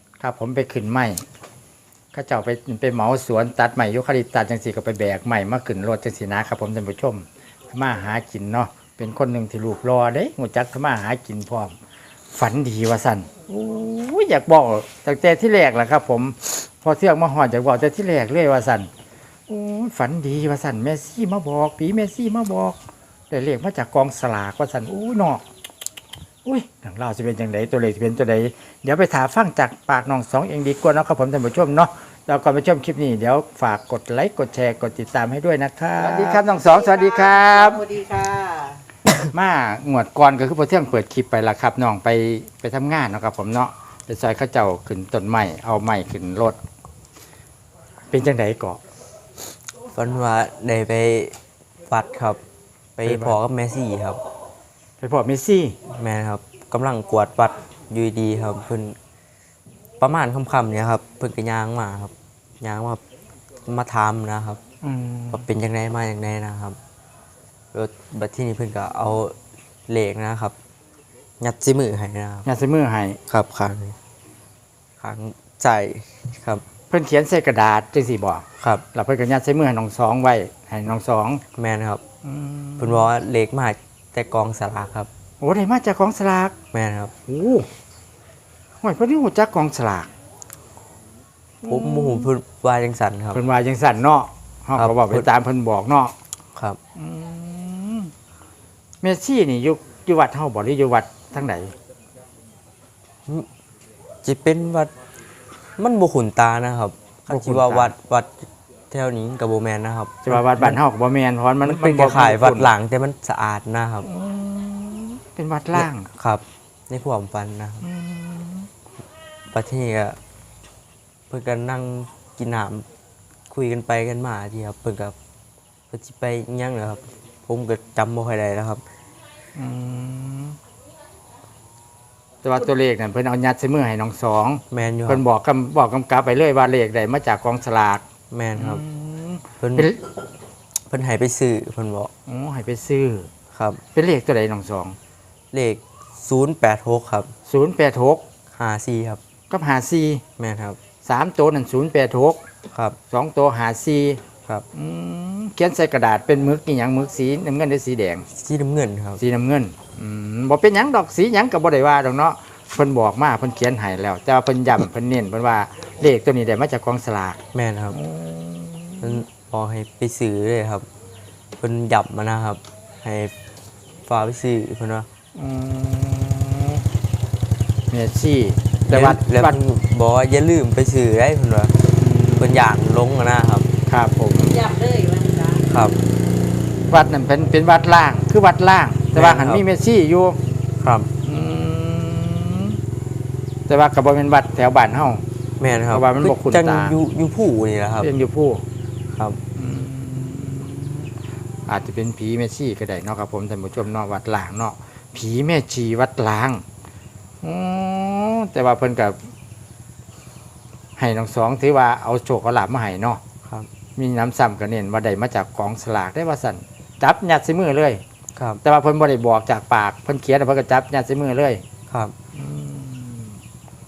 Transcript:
ครับผมไปขึ้นไม้เข้าเจ้าไปไปเหมาสวนตัดไม้ยุคาลิปตัสจังสีก็ไปแบกไม้มาขึ้นรถจังสีนะครับผมท่านผู้ชมมาหากินเนาะเป็นคนหนึ่งที่ลูกรอเด้งูจักทำมาหากินพร้อม ฝันดีว่าสันโอ้ยอยากบอกตั้งแต่ที่แรกแหละครับ ผมพอเที่ยงมาหอดอยากบอกแต่ที่แรกเลยว่าสัน โอ้ยฝันดีว่าสันแมซี่มาบอกผีแมซี่มาบอกแต่เลขมาจากกองสลากว่าสันอู้ยเนอกอุ้ยหนังเล่าจะเป็นจังไดตัวเลขจะเป็นตัวใดเดี๋ยวไปถามฟังจากปากน้องสองเองดีกว่าเนาะครับผมท่านผู้ชมเนาะเราก่อนไปชมคลิปนี้เดี๋ยวฝากกดไลค์กดแชร์กดติดตามให้ด้วยนะครับสวัสดีครับน้องสองสวัสดีครับ สวัสดีค่ะ มางวดก่อนก็คือพอเที่ยงเปิดคลิปไปละครับน้องไปไปทำงานเนาะครับผมเนาะไปซอยเข้าเจ้าขึ้นต้นไม้เอาไม้ขึ้นรถเป็นจังไดเกาะ ฝันว่าได้ไปวัดครับ ไปไปวัด พอกับแมซี่ครับ ไปพอเมซี่แม่ครับกำลังกวาดวัดอยูดีๆครับเพิ่นประมาณค่ำๆเนี่ยครับเพิ่นก็ย่างมาครับย่างมามาถามนะครับอืมว่าเป็นยังไงมาอย่างไงนะครับแล้วบัดที่นี้เพิ่นก็เอาเหล็กนะครับ ยัดซิมือให้นะครับงานซื้อมือให้ครับข้างนี้ข้างใจครับเพิ่นเขียนใส่กระดาษจังสี่บอกครับแล้วเพิ่นก็ยัดใส่มือให้น้องสองไว้ให้น้องสองแม่นครับเพิ่นบอกว่าเหล็กมาแต่กองสลากครับ โอ้ได้มาจากกองสลากแม่นครับ โอ้โหเพิ่นนี่หูจักกองสลาก ผมโมโหเพิ่นว่าจังสันครับ เพิ่นว่าจังสั่นเนาะเฮาครัก็บ บอกไปตามเพิ่นบอกเนาะครับ อืมเมสซี่นี่อยู่อยู่วัดเฮาบ่หรืออยู่วัดทางไหนจะเป็นวัด มันบุขุนตานะครับบ่ขุนตา คิดว่าวัดวัดแถวนี้กับโบแมนนะครับจะว่าวัดบ้านเฮาก็บ่แม่นเพราะมันมันเป็นบ่ขายๆวัดหลังแต่มันสะอาดนะครับ เป็นวัดล่าง ครับ ในความฝันนะครับประเทศก็เพื่อนกันนั่งกินน้ำคุยกันไปกันมาทีครับ เพื่อนกับเพื่อนสิไปอิหยังเหรอครับ ผมก็จำบ่ค่อยได้แล้วครับ อืม แต่ว่าตัวเลขนั่นเพิ่นเอายัดใส่มือให้น้องสองแมนอยู่คเพิ่รันบบอกกำบอกกำกับไปเลยว่าเลขใดมาจากกองสลากแมนครับอืมเพิ่นเป็นเพิ่นให้ไปซื้อเพิ่นบอกโอ้ให้ไปซื้อ ครับเป็นเลขตัวใดน้องสองเลข086ครับศูนย์แปดหก54ครับกับหาซีแม่นครับสามตัวนั่นศูนย์แปดหกครับสองตัวหาซี ครับ อืมเขียนใส่กระดาษเป็นมึกกี่หยังมึกสีน้ำเงินหรือสีแดง สีน้ำเงินครับสีน้ำเงินอืมบ่เป็นหยังดอกสีหยังก็บ่ได้ว่าดอกเนาะเพิ่นบอกมาเพิ่นเขียนให้แล้ว แต่ว่าเพิ่นย้ำเพิ่นเน้นเพิ่นว่าเลขตัวนี้ได้มาจากกองสลากแม่นครับเพิ่นบอกให้ไปซื้อเลยครับเพิ่นหยับมานะครับ ให้ฟ้าไปซื้อเพิ่นว่าอืมเมสซี่แต่วัดแล้ววัดเพิ่นบอกว่าอย่าลืมไปซื้อได้เพิ่นว่าเพิ่นย่านลงอะนะครับ ครับผมย้ำเลยวันจ้าครับ วัดนั่นเป็นเป็นวัดล่าง คือวัดล่าง แต่ว่าแม่นครัหับนมีเมสซี่อยู่ครับ อืมแต่ว่าก็บ่เป็นวัดแถวบ้านเฮา แม่นครับเพราะว่ามันบ่คุ้นจังตาอยู่อยู่ผู้นี่แหละครับเป็นอยู่ผู้ครับอาจจะเป็นผีแม่ชีก็ได้เนาะครับผมท่านผู้ชมเนาะวัดล้างเนาะผีแม่ชีวัดล้างออแต่ว่าเพิ่นกับให้น้องสองถือว่าเอาโชคเอาลาบมาให้เนาะครับ มีน้ำซ้ำก็เน้นว่าได้มาจากกองสลากได้ว่าสั่นจับยัดใส่มือเลย ครับ แต่ว่าเพิ่นบ่ได้บอกจากปากเพิ่นเขียนแล้วเพิ่นก็จับยัดใส่มือเลย ครับ